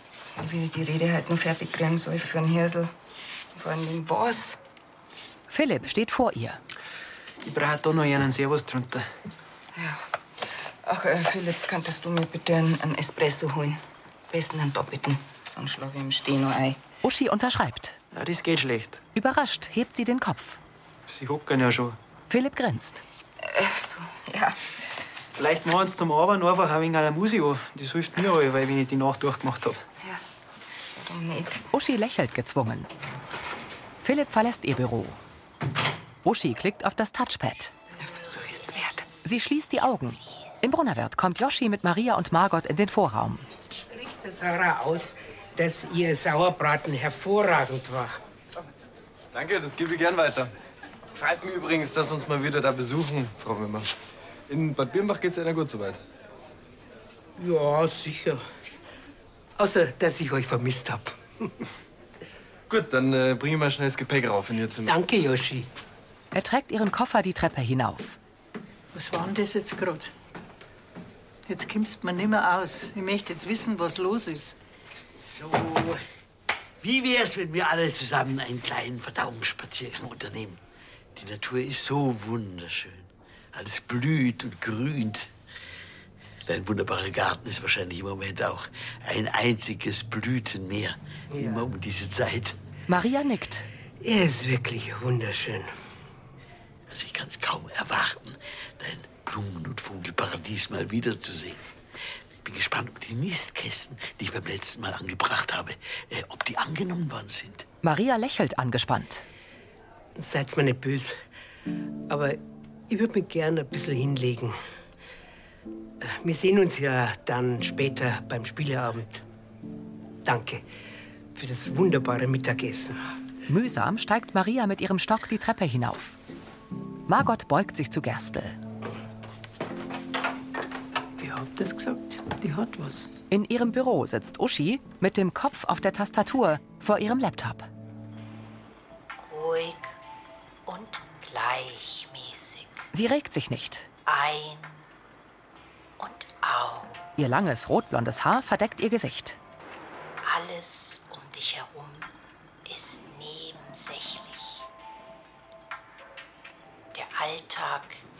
Ich will die Rede halt nur fertig kriegen soll für einen Hirsel. Vor allem was? Philipp steht vor ihr. Ich brauche da noch einen Servus drunter. Ach, äh, Philipp, könntest du mir bitte einen, einen Espresso holen? Am Besten einen doppelten, sonst schlafe ich im Stehen noch ein. Uschi unterschreibt. Ja, das geht schlecht. Überrascht hebt sie den Kopf. Sie hocken ja schon. Philipp grinst. Vielleicht machen sie zum Arbeiten einfach ein wenig an der Musik an. Das hilft mir alle, weil wenn ich die Nacht durchgemacht habe. Warum nicht? Uschi lächelt gezwungen. Philipp verlässt ihr Büro. Uschi klickt auf das Touchpad. Versuch es wert. Sie schließt die Augen. Im Brunnerwirt kommt Joschi mit Maria und Margot in den Vorraum. Richte Sarah aus, dass ihr Sauerbraten hervorragend war. Danke, das gebe ich gern weiter. Freut mich übrigens, dass uns mal wieder da besuchen, Frau Wimmer. In Bad Birnbach geht's Ihnen gut soweit. Ja, sicher. Außer, dass ich euch vermisst habe. Gut, dann äh, bringe ich mal schnell das Gepäck rauf in Ihr Zimmer. Danke, Joschi. Er trägt ihren Koffer die Treppe hinauf. Was war denn das jetzt gerade? Jetzt kommst man nimmer aus. Ich möchte jetzt wissen, was los ist. So. Wie wär's, wenn wir alle zusammen einen kleinen Verdauungsspaziergang unternehmen? Die Natur ist so wunderschön. Alles blüht und grünt. Dein wunderbarer Garten ist wahrscheinlich im Moment auch ein einziges Blütenmeer. Immer um diese Zeit. Maria nickt. Er ist wirklich wunderschön. Also ich kann es kaum erwarten, dein Blumen- und Vogelparadies mal wiederzusehen. Ich bin gespannt, ob die Nistkästen, die ich beim letzten Mal angebracht habe, äh, ob die angenommen worden sind. Maria lächelt angespannt. Seid mir nicht böse, aber ich würde mich gern ein bisschen hinlegen. Wir sehen uns ja dann später beim Spieleabend. Danke für das wunderbare Mittagessen. Mühsam steigt Maria mit ihrem Stock die Treppe hinauf. Margot beugt sich zu Gerstl. Ich hab das gesagt. Die hat was. In ihrem Büro sitzt Uschi mit dem Kopf auf der Tastatur vor ihrem Laptop. Ruhig und gleichmäßig. Sie regt sich nicht. Ein und aus. Ihr langes rotblondes Haar verdeckt ihr Gesicht. Alles um dich herum ist nebensächlich. Der Alltag